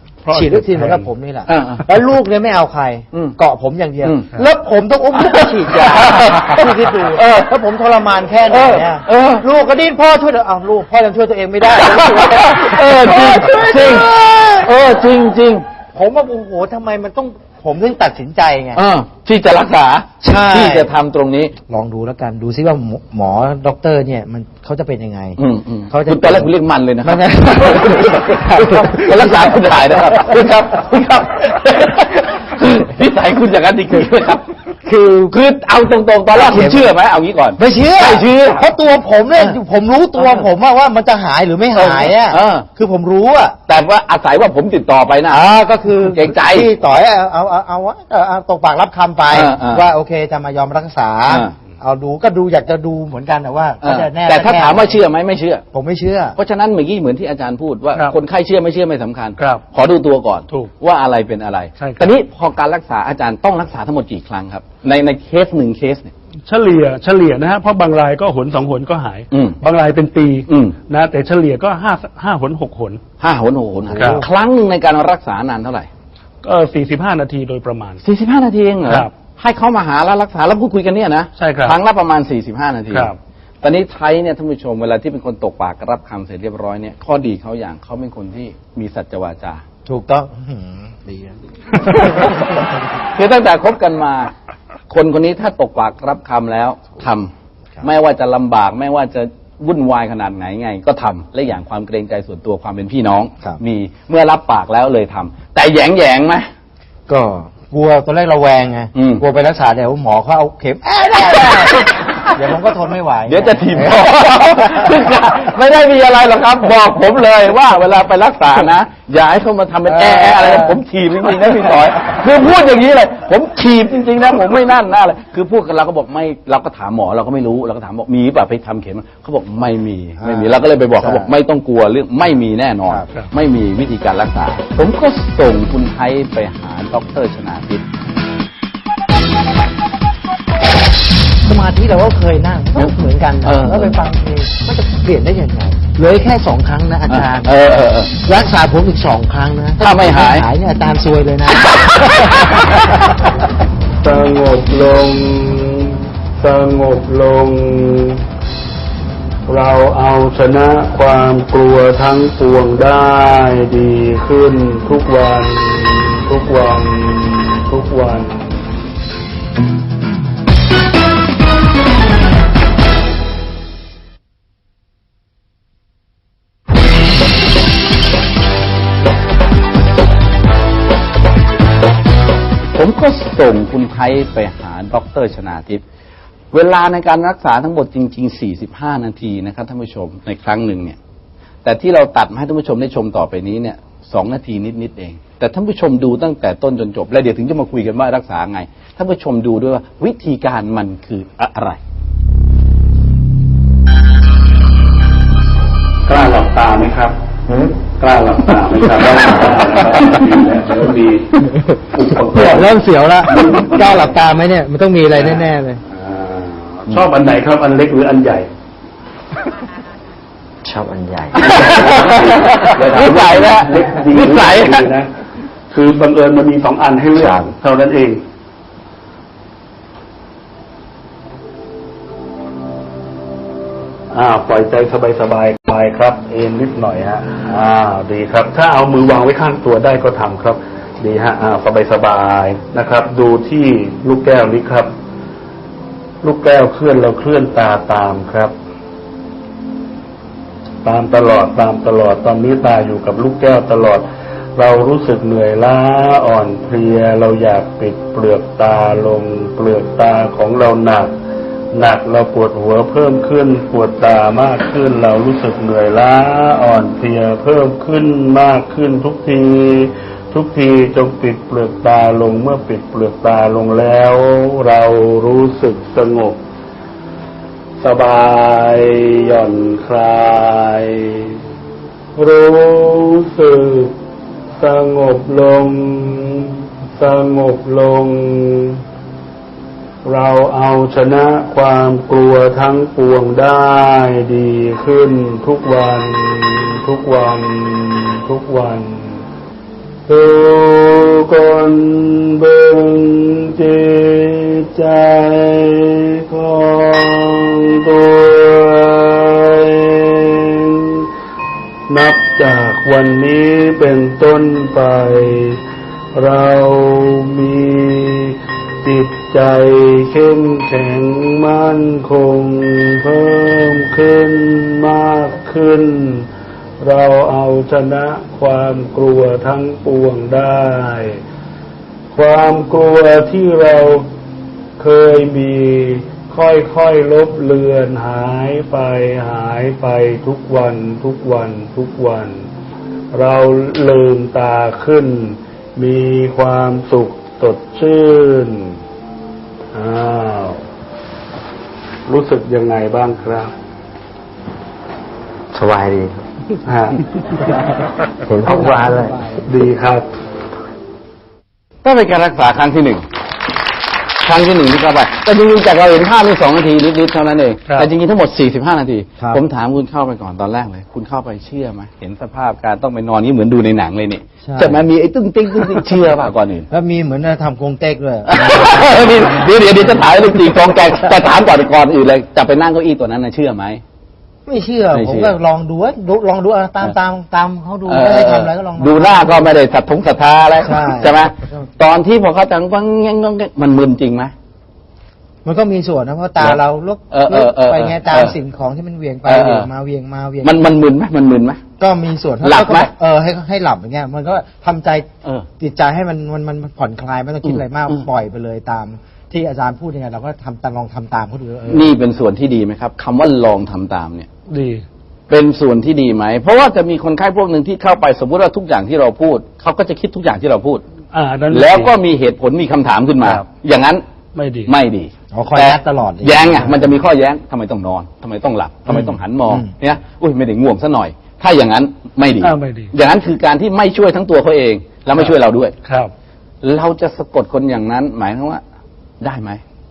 เพราะฉีดวัคซีนเหมือนกับผมนี่แหละอ่าแล้วลูกเนี่ยไม่เอาใครอืมเกาะผมอย่างเดียว อืมแล้วผมต้องอุ้มลูกไปฉีดยาพี่คิดดูเออถ้าผมทรมานแค่ไหนเนี่ยเออลูกก็ดิ้นพ่อช่วยเถอะอ้าวลูกพ่อยังช่วยตัวเองไม่ได้เออจริงช่วยจริง ด้วย เออจริงจริง ผมว่าโอ้โหทำไมมันต้อง ผมถึงตัดสินใจไง เออที่จะรักษาใช่ ที่จะทำตรงนี้ ลองดูแล้วกันดูซิว่าหมอหมอด็อกเตอร์เนี่ยมันเขาจะเป็นยังไงอืมอืมเขาจะคุณตอนแรกคุณเรียกมันเลยนะครัไม่บใช่คุณรักษาคุณหายนะครับคุณครับคุณครับ นิสัยคุณอย่างนั้นจริงๆเลยครับ คือคือเอาตรงๆตอนแรกคุณเชื่อไหมเอางี้ก่อน ไม่เชื่อไม่เชื่อเพราะตัวผมเนี่ยเออผมรู้ตัวผมอะว่ามันจะหายหรือไม่หายอะเออคือผมรู้อะแต่ว่าอาศัยว่าผมติดต่อไปนะอ่าก็คือเกรงใจที่ต่อยเอาเอาเอาเอาเอาเอาตกปากรับคำไปเออเออว่าโอเคจะมายอมรักษา เออเอาดูก็ดูอยากจะดูเหมือนกันนะว่าเอเขาอจะแน่แต่ถ้าแค่ถามว่าเชื่อไหมไม่เชื่อ ผมไม่เชื่อ เพราะฉะนั้นเมื่อกี้เหมือนที่อาจารย์พูดว่าครับคนไข้เชื่อไม่เชื่อไม่สำคัญครับขอดูตัวก่อนถูกว่าอะไรเป็นอะไรใช่ครับตอนนี้พอการรักษาอาจารย์ต้องรักษาทั้งหมดกี่ครั้งครับ ในในเคสหนึ่งเคสเนี่ยเฉลี่ยเฉลี่ยนะฮะเพราะบางรายก็หนสองหนก็หายอืมบางรายเป็นปีอืมนะแต่เฉลี่ยก็ห้าห้าหนหกหนห้าหนหกหนครับครั้งหนึ่งในการรักษานานเท่าไหร่ก็สี่สิบห้านาทีโดยประมาณสี่สิบห้านาทีเองเหรอครับ ให้เขามาหาแล้วรักษาแล้วพูดคุยกันเนี่ยนะใช่ครับครั้งละประมาณสี่สิบห้านาทีครับ ตอนนี้ไทยเนี่ยท่านผู้ชมเวลาที่เป็นคนตกปากรับคำเสร็จเรียบร้อยเนี่ยข้อดีเขาอย่างเขาเป็นคนที่มีสัจวาจา ถูกต้องอื้อหือดีนะคือตั้งแต่คบกันมา คนคนนี้ถ้าตกปากรับคำแล้วทำครับไม่ว่าจะลำบากไม่ว่าจะวุ่นวายขนาดไหนไง ก็ทำและอย่างความเกรงใจส่วนตัวความเป็นพี่น้องครับมีเมื่อรับปากแล้วเลยทำแต่แหยงแหยงๆไหมก็ กลัวตอนแรกระแวงไงอืม กลัวไปรักษาเดี๋ยวหมอเขาเอาเข็มเอ้ยได้ได้ เดี๋ยวผมก็ทนไม่ไหว เดี๋ยวจะถีบคอไม่ได้มีอะไรหรอกครับ บอกผมเลยว่าเวลาไปรักษานะ อย่าให้เขามาทำเป็นแอะแอะอะไรนะผมถีบจริงๆนะพี่สอย คือพูดอย่างนี้เลย ผมถีบจริงๆนะผมไม่นั่นหน้าเลยคือพูดกันเราก็บอกไม่เราก็ถามหมอเราก็ไม่รู้เราก็ถามบอกมีแบบไปทำเข็มเขาบอกไม่มีไม่มีเราก็เลยไปบอกเขาบอกไม่ต้องกลัวเรื่องไม่มีแน่นอนครับไม่มีวิธีการรักษา ผมก็ส่งคุณไทยไปหาดรชนาทิพย์ สมาธิเราก็เคยนั่งก็เหมือนกันนะเออ แล้วไปฟังเพลงมันจะเปลี่ยนได้ยังไงเหลยแค่สองครั้งนะอาจารย์ เออเออเออ รักษาผมอีกสองครั้งนะถ้าไม่หาย หายเนี่ยอาจารย์ซวยเลยนะ สงบลง สงบลง เราเอาชนะความกลัวทั้งปวงได้ดีขึ้นทุกวัน ทุกวัน ทุกวัน ส่งคุณไทยไปหาดรชนาทิพย์เวลาในการรักษาทั้งหมดจริง ๆ 45 นาทีนะครับท่านผู้ชมในครั้งหนึ่งเนี่ย แต่ที่เราตัดมาให้ท่านผู้ชมได้ชมต่อไปนี้เนี่ยสองนาทีนิดๆเอง แต่ท่านผู้ชมดูตั้งแต่ต้นจนจบ แล้วเดี๋ยวถึงจะมาคุยกันว่ารักษาไง ท่านผู้ชมดูด้วยว่าวิธีการมันคืออะไรกล้าหลับตาไหมครับ กล้าหลับตาไหมครับแล้วมีอุปกรณ์เริ่มเสียวแล้วก้าวหลับตาไหมเนี่ย มันต้องมีอะไรแน่ๆเลยอ่าชอบอันไหนครับอันเล็กหรืออันใหญ่ ชอบอันใหญ่นิสัยนะเล็กดีนิสัยนะนะคือบังเอิญมันมีสองอันให้เลือกเท่านั้นเอง อ่า ปล่อยใจสบายสบายๆไปครับ เอ็นนิดหน่อยฮะ อ่า ดีครับ ถ้าเอามือวางไว้ข้างตัวได้ก็ทำครับ ดีฮะ อ่า สบายสบายๆนะครับ ดูที่ลูกแก้วนี้ครับ ลูกแก้วเคลื่อนเราเคลื่อนตาตามครับ ตามตลอดตามตลอด ตอนนี้ตาอยู่กับลูกแก้วตลอด เรารู้สึกเหนื่อยล้าอ่อนเพลีย เราอยากปิดเปลือกตาลง เปลือกตาของเราหนัก หนักเราปวดหัวเพิ่มขึ้น ปวดตามากขึ้น เรารู้สึกเหนื่อยล้าอ่อนเพลียเพิ่มขึ้นมากขึ้นทุกที ทุกทีจงปิดเปลือกตาลงเมื่อปิดเปลือกตาลงแล้ว เรารู้สึกสงบ สบายหย่อนคลาย รู้สึกสงบลง สงบลง เราเอาชนะความกลัวทั้งปวงได้ดีขึ้นทุกวัน ทุกวัน ทุกวันทุกคนเบิ่งจิตใจของตัวเองนับจากวันนี้เป็นต้นไป เรามีจิต ใจเข้มแข็งมั่นคงเพิ่มขึ้นมากขึ้น เราเอาชนะความกลัวทั้งปวงได้ ความกลัวที่เราเคยมีค่อยๆลบเลือนหายไปหายไปทุกวันทุกวันทุกวัน เราลืมตาขึ้น มีความสุขสดชื่น อ้าวรู้สึกยังไงบ้างครับสบายดีครับฮะเห็นทุกวันเลยดีครับก็เป็นการรักษาครั้งที่หนึ่งค รั้งที่หนึ่งที่เข้าไป แต่จริงๆจากเราเห็นภาพในสองนาทีนิดๆเท่านั้นเองครับแต่จริงๆทั้งหมด 45 นาที ครับ ผมถามคุณเข้าไปก่อนตอนแรกเลย คุณเข้าไปเชื่อไหมเห็นสภาพการต้องไปนอนนี่เหมือนดูในหนังเลยนี่ใช่ใช่ไหมมีไอ้ตึ้งติ้งตึ้งติ้งเชื่อป่ะก่อนอื่น แล้วมีเหมือนทำโครงเต็กด้วย นี่เดี๋ยวเดี๋ยวเดี๋ยวจะถามเรื่องจริงกองแกงแต่ถามก่อนก่อนอื่นเลยจะไปนั่งเก้าอี้ตัวนั้นนะเชื่อไหม ไม่เชื่อ ไม่ผมเชื่อก็ลองดูว่าดูลองดูเอาตามตามตามเขาดูเออไม่ได้ทำอะไรก็ลอง ดูหน้าก็ไม่ได้สัตว์ทงศรัทธาอะไรใช่ ไหมตอนที่พอเขาจังฟังยังงงมันมึนจริงไหม มันก็มีส่วนนะเพราะตาเหรอเราลุกเออเออเออไปไงเออตามเออสิ่งของที่มันเหวียงไปเออ เหวียงมาเหวียงมาเหวียงมันมันมึนไหมมันมึนไหม ก็มีส่วนหลับไหมเขาก็อกเออให้ให้หลับอย่างเงี้ยมันก็ทำใจ เออ จิตใจให้มันมันมันผ่อนคลายไม่ต้องคิดอะไรมากอืมปล่อยไปเลยตาม ที่อาจารย์พูดยังไงเราก็ทำตามลองทำตามเขาดูเออนี่เป็นส่วนที่ดีไหมครับคำว่าลองทำตามเนี่ย ดี เป็นส่วนที่ดีไหม เพราะว่าจะมีคนไข้พวกหนึ่งที่เข้าไปสมมุติว่าทุกอย่างที่เราพูด เขาก็จะคิดทุกอย่างที่เราพูด อ่านั้นแล้วก็มีเหตุผลมีคำถามขึ้นมา ครับ อย่างนั้นไม่ดี ไม่ดี อ๋อคอยยัดตลอดเลยแย้งอะมันจะมีข้อแย้งทำไมต้องนอนทำไมต้องหลับทำไมต้องหันมองอืมเนี่ยอุ้ยไม่ได้ง่วงซะหน่อย ถ้าอย่างนั้นไม่ดี อ่าไม่ดี อย่างนั้นคือการที่ไม่ช่วยทั้งตัวเขาเอง แล้วไม่ช่วยเราด้วย ครับ เราจะสะกดคนอย่างนั้น หมายถึงว่า ได้ไหม